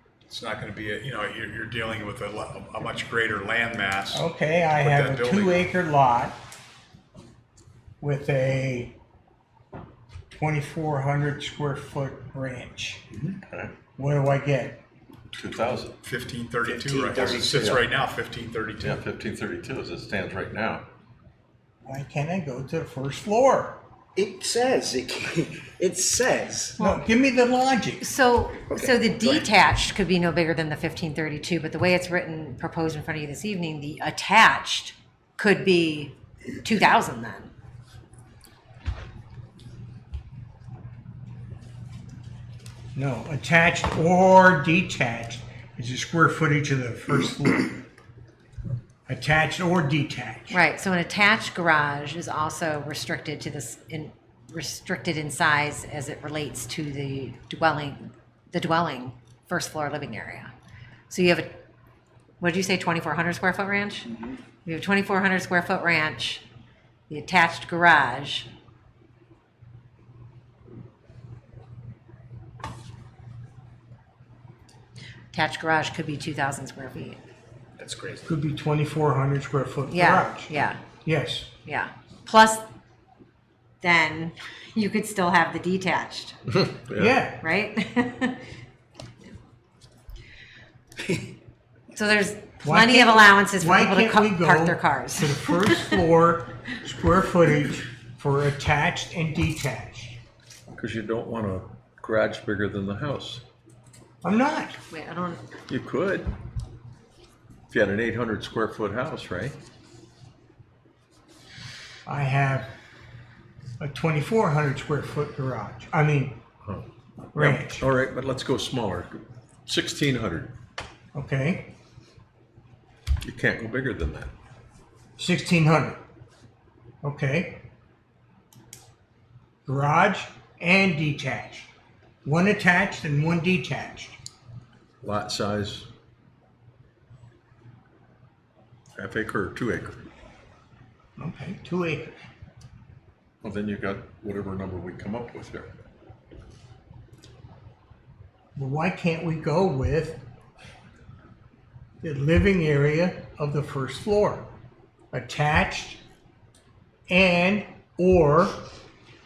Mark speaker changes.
Speaker 1: It's not going to be, a you know, you're, you're dealing with a, lo- a much greater land mass.
Speaker 2: Okay, I
Speaker 1: Put
Speaker 2: have
Speaker 1: that
Speaker 2: a
Speaker 1: building
Speaker 2: two
Speaker 1: up.
Speaker 2: acre lot with a twenty-four hundred square foot ranch.
Speaker 1: Mm-hmm.
Speaker 3: Okay,
Speaker 2: What do I get?
Speaker 3: two thousand.
Speaker 1: Fifteen thirty-two, right, as it sits right now, fifteen
Speaker 3: Yeah,
Speaker 1: thirty-two.
Speaker 3: fifteen thirty-two as it stands right now.
Speaker 2: Why can't I go to the first floor?
Speaker 4: It says, it, it says.
Speaker 2: No, give me the logic.
Speaker 5: So, so the
Speaker 4: Okay, go ahead.
Speaker 5: detached could be no bigger than the fifteen thirty-two, but the way it's written, proposed in front of you this evening, the attached could be two thousand then.
Speaker 2: No, attached or detached is the square footage of the first floor. Attached or detached.
Speaker 5: Right, so an attached garage is also restricted to this, in, restricted in size as it relates to the dwelling, the dwelling, first floor living area. So you have a, what did you say, twenty-four hundred square foot ranch? You have a twenty-four hundred square foot ranch, the attached garage. Attached garage could be two thousand square feet.
Speaker 4: That's crazy.
Speaker 2: Could be twenty-four hundred square foot
Speaker 5: Yeah,
Speaker 2: garage.
Speaker 5: yeah.
Speaker 2: Yes.
Speaker 5: Yeah. Plus, then you could still have the detached,
Speaker 2: Yeah.
Speaker 5: right? so there's
Speaker 2: Why
Speaker 5: plenty of
Speaker 2: can't-
Speaker 5: allowances for
Speaker 2: why
Speaker 5: people to
Speaker 2: can't we
Speaker 5: ca-
Speaker 2: go
Speaker 5: park their cars.
Speaker 2: to the first floor square footage for attached and detached?
Speaker 3: Because you don't want a garage bigger than the house.
Speaker 2: I'm not.
Speaker 5: Wait, I don't.
Speaker 3: You could. If you had an eight hundred square foot house, right?
Speaker 2: I have a 2,400 square foot garage. I mean, ranch.
Speaker 3: All right, but let's go smaller. Sixteen hundred.
Speaker 2: Okay,
Speaker 3: You can't go bigger than that.
Speaker 2: 1,600. Okay, garage and detached. One attached and one detached.
Speaker 3: Lot size. Half acre or two acre.
Speaker 2: Okay, two acres.
Speaker 3: Well, then you got whatever number we come up with here.
Speaker 2: Well, why can't we go with the living area of the first floor, attached and or